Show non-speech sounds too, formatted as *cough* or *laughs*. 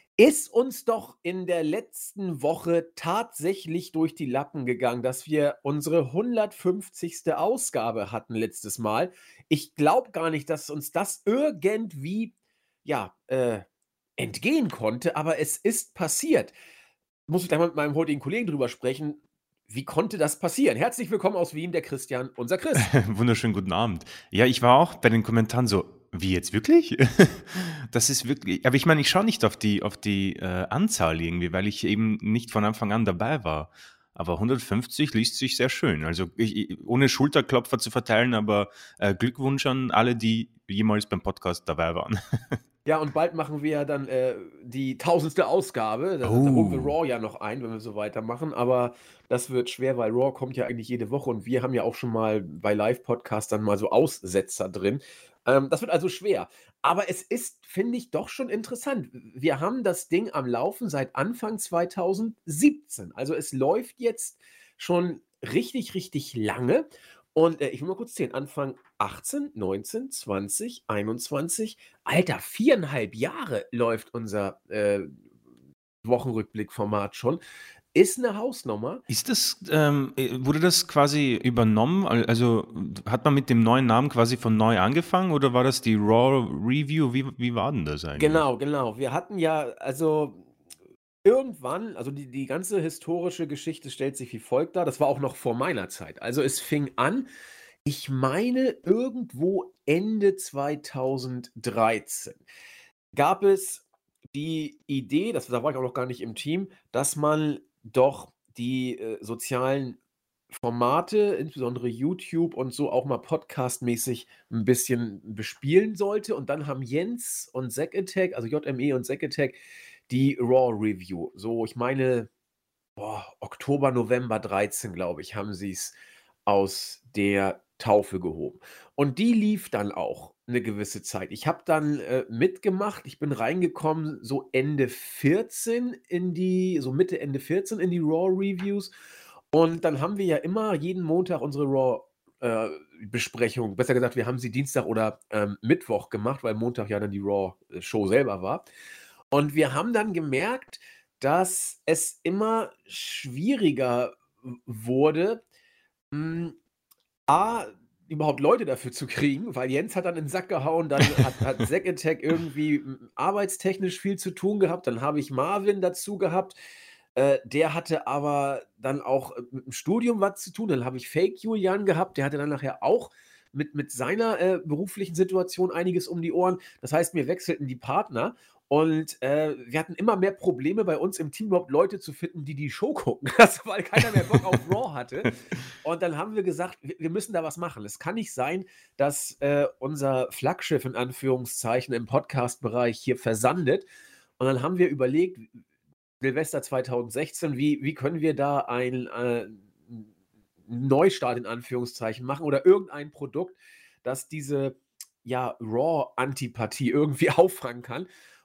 Ist uns doch in der letzten Woche tatsächlich durch die Lappen gegangen, dass wir unsere 150. Ausgabe hatten letztes Mal. Ich glaube gar nicht, dass uns das irgendwie, ja, äh, entgehen konnte, aber es ist passiert muss ich gleich mal mit meinem heutigen Kollegen drüber sprechen. Wie konnte das passieren? Herzlich willkommen aus Wien, der Christian, unser Chris. *laughs* Wunderschönen guten Abend. Ja, ich war auch bei den Kommentaren so, wie jetzt wirklich? *laughs* das ist wirklich, aber ich meine, ich schaue nicht auf die, auf die äh, Anzahl irgendwie, weil ich eben nicht von Anfang an dabei war. Aber 150 liest sich sehr schön. Also ich, ohne Schulterklopfer zu verteilen, aber äh, Glückwunsch an alle, die jemals beim Podcast dabei waren. *laughs* Ja, und bald machen wir ja dann äh, die tausendste Ausgabe. Da, oh. da holen wir Raw ja noch ein, wenn wir so weitermachen. Aber das wird schwer, weil Raw kommt ja eigentlich jede Woche und wir haben ja auch schon mal bei Live-Podcasts dann mal so Aussetzer drin. Ähm, das wird also schwer. Aber es ist, finde ich, doch schon interessant. Wir haben das Ding am Laufen seit Anfang 2017. Also es läuft jetzt schon richtig, richtig lange. Und äh, ich will mal kurz zählen. Anfang 18, 19, 20, 21. Alter, viereinhalb Jahre läuft unser äh, Wochenrückblick-Format schon. Ist eine Hausnummer. Ist das, ähm, äh, wurde das quasi übernommen? Also hat man mit dem neuen Namen quasi von neu angefangen oder war das die Raw Review? Wie, wie war denn das eigentlich? Genau, genau. Wir hatten ja, also irgendwann, also die, die ganze historische Geschichte stellt sich wie folgt dar. Das war auch noch vor meiner Zeit. Also es fing an, ich meine, irgendwo Ende 2013 gab es die Idee, das, da war ich auch noch gar nicht im Team, dass man doch die äh, sozialen Formate, insbesondere YouTube und so auch mal podcastmäßig ein bisschen bespielen sollte. Und dann haben Jens und Zack Attack, also JME und Zack Attack, die Raw Review. So, ich meine, boah, Oktober, November 13, glaube ich, haben sie es aus der Taufe gehoben. Und die lief dann auch eine gewisse Zeit. Ich habe dann äh, mitgemacht. Ich bin reingekommen so Ende 14 in die, so Mitte, Ende 14 in die Raw Reviews. Und dann haben wir ja immer jeden Montag unsere Raw äh, Besprechung, besser gesagt, wir haben sie Dienstag oder ähm, Mittwoch gemacht, weil Montag ja dann die Raw-Show äh, selber war. Und wir haben dann gemerkt, dass es immer schwieriger wurde, hm, A, überhaupt Leute dafür zu kriegen, weil Jens hat dann in den Sack gehauen, dann hat, hat *laughs* Zack Attack irgendwie hm, arbeitstechnisch viel zu tun gehabt, dann habe ich Marvin dazu gehabt, äh, der hatte aber dann auch äh, mit dem Studium was zu tun, dann habe ich Fake Julian gehabt, der hatte dann nachher auch mit, mit seiner äh, beruflichen Situation einiges um die Ohren. Das heißt, wir wechselten die Partner und äh, wir hatten immer mehr Probleme bei uns im Team überhaupt Leute zu finden, die die Show *laughs* gucken, also, weil keiner mehr Bock auf Raw hatte. *laughs* Und dann haben wir gesagt, wir, müssen da was machen. Es kann nicht sein, dass äh, unser Flaggschiff in Anführungszeichen im Podcast-Bereich hier versandet. Und dann haben wir überlegt, Silvester 2016, wie, wie können wir da ein äh, Neustart in Anführungszeichen machen oder irgendein Produkt, das diese ja, Raw-Antipathie irgendwie *laughs* auffangen kann.